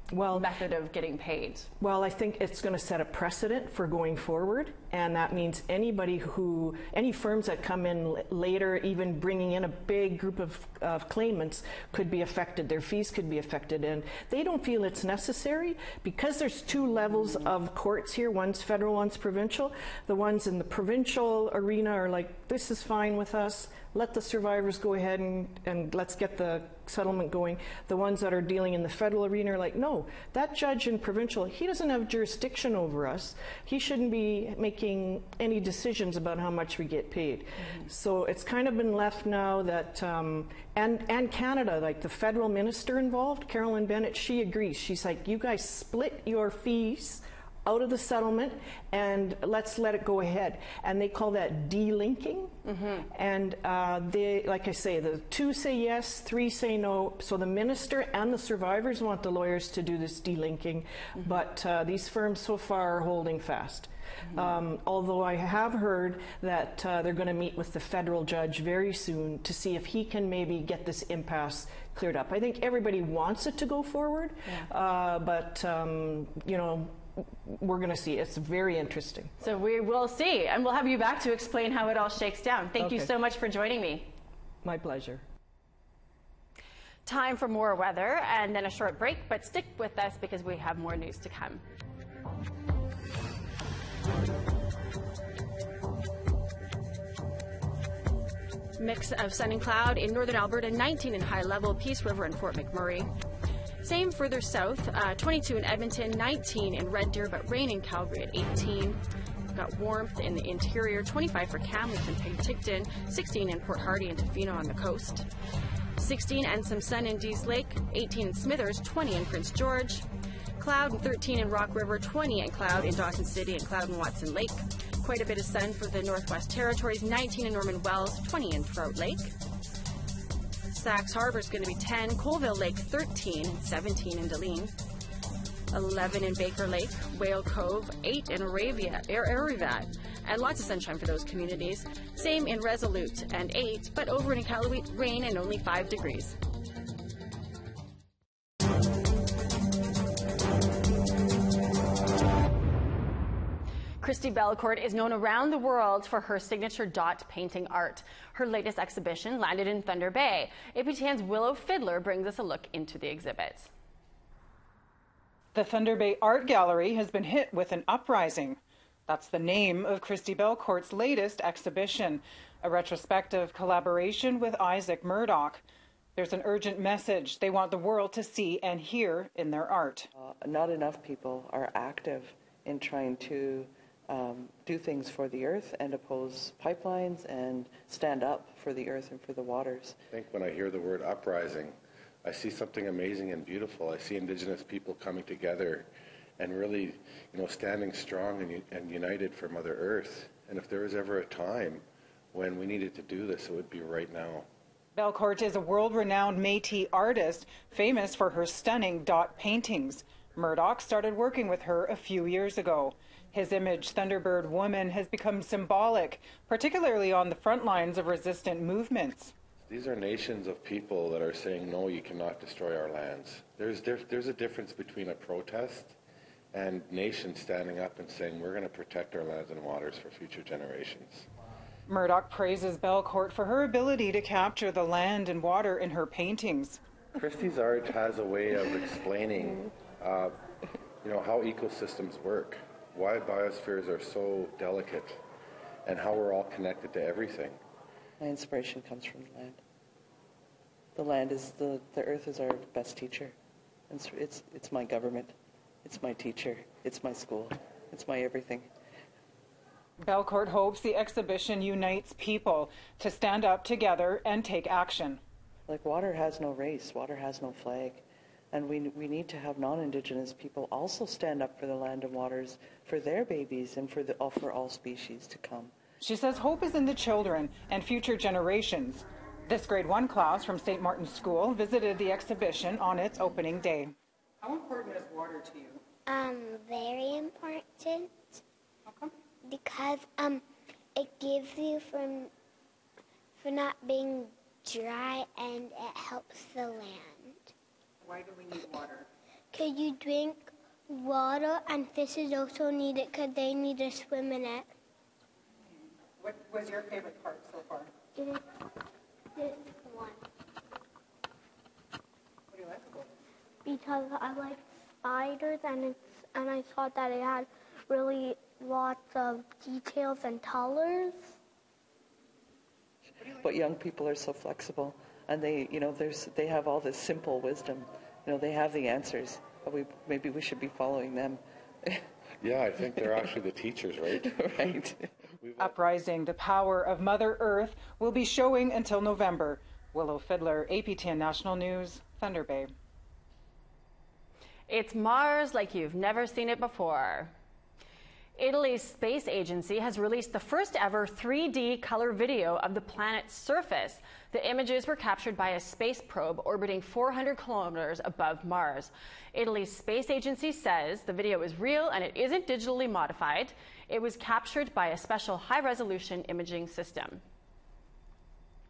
well, method of getting paid? Well, I think it's going to set a precedent for going forward, and that means anybody who, any firms that come in later, even bringing in a big group of, of claimants, could be affected. Their fees could be affected, and they don't feel it's necessary because there's two levels of courts here. One's federal, one's provincial. The ones in the provincial arena are like, this is fine with us let the survivors go ahead and, and let's get the settlement going. The ones that are dealing in the federal arena are like, no, that judge in provincial, he doesn't have jurisdiction over us. He shouldn't be making any decisions about how much we get paid. Mm-hmm. So it's kind of been left now that, um, and, and Canada, like the federal minister involved, Carolyn Bennett, she agrees. She's like, you guys split your fees out of the settlement and let's let it go ahead. And they call that delinking. Mm-hmm. And uh, they, like I say, the two say yes, three say no. So the minister and the survivors want the lawyers to do this delinking, mm-hmm. but uh, these firms so far are holding fast. Mm-hmm. Um, although I have heard that uh, they're going to meet with the federal judge very soon to see if he can maybe get this impasse cleared up. I think everybody wants it to go forward, yeah. uh, but um, you know we're going to see. It's very interesting. So we will see, and we'll have you back to explain how it all shakes down. Thank okay. you so much for joining me. My pleasure. Time for more weather and then a short break, but stick with us because we have more news to come. Mix of sun and cloud in northern Alberta, 19 in high level, Peace River and Fort McMurray. Same further south, uh, 22 in Edmonton, 19 in Red Deer, but rain in Calgary at 18. We've got warmth in the interior, 25 for Kamloops and Penticton, 16 in Port Hardy and Tofino on the coast. 16 and some sun in Dease Lake, 18 in Smithers, 20 in Prince George. Cloud and 13 in Rock River, 20 and cloud in Dawson City and cloud in Watson Lake. Quite a bit of sun for the Northwest Territories, 19 in Norman Wells, 20 in Trout Lake. Sachs Harbor is going to be 10, Colville Lake 13, 17 in Deline, 11 in Baker Lake, Whale Cove 8 in Arabia, Arviat, and lots of sunshine for those communities. Same in Resolute and 8, but over in Iqaluit, rain and only 5 degrees. Christi Belcourt is known around the world for her signature dot painting art. Her latest exhibition landed in Thunder Bay. APTN's Willow Fiddler brings us a look into the exhibit. The Thunder Bay Art Gallery has been hit with an uprising. That's the name of Christi Belcourt's latest exhibition, a retrospective collaboration with Isaac Murdoch. There's an urgent message they want the world to see and hear in their art. Uh, not enough people are active in trying to um, do things for the earth and oppose pipelines and stand up for the earth and for the waters. I think when I hear the word uprising, I see something amazing and beautiful. I see Indigenous people coming together and really, you know, standing strong and, and united for Mother Earth. And if there was ever a time when we needed to do this, it would be right now. Belcourt is a world-renowned Métis artist, famous for her stunning dot paintings. Murdoch started working with her a few years ago. His image, Thunderbird Woman, has become symbolic, particularly on the front lines of resistant movements. These are nations of people that are saying, no, you cannot destroy our lands. There's, there, there's a difference between a protest and nations standing up and saying, we're going to protect our lands and waters for future generations. Murdoch praises Belcourt for her ability to capture the land and water in her paintings. Christi's art has a way of explaining, uh, you know, how ecosystems work, why biospheres are so delicate, and how we're all connected to everything. My inspiration comes from the land. The land is the, the earth is our best teacher. It's, it's, it's my government. It's my teacher. It's my school. It's my everything. Belcourt hopes the exhibition unites people to stand up together and take action. Like water has no race, water has no flag. And we, we need to have non-Indigenous people also stand up for the land and waters, for their babies and for, the, for all species to come. She says hope is in the children and future generations. This grade one class from St. Martin's School visited the exhibition on its opening day. How important is water to you? Um, very important. How come? Because um, it gives you from for not being dry and it helps the land. Why do we need water? Because you drink water and fishes also need it because they need to swim in it. What was your favorite part so far? This, this one. What do you like about it? Because I like spiders and it's and I thought that it had really lots of details and colors. But young people are so flexible, and they, you know, there's they have all this simple wisdom. You know, they have the answers. But we maybe we should be following them. yeah, I think they're actually the teachers, right? right. Uprising, the power of Mother Earth, will be showing until November. Willow Fiddler, APTN National News, Thunder Bay. It's Mars like you've never seen it before. Italy's space agency has released the first ever 3D color video of the planet's surface. The images were captured by a space probe orbiting 400 kilometers above Mars. Italy's space agency says the video is real and it isn't digitally modified. It was captured by a special high resolution imaging system.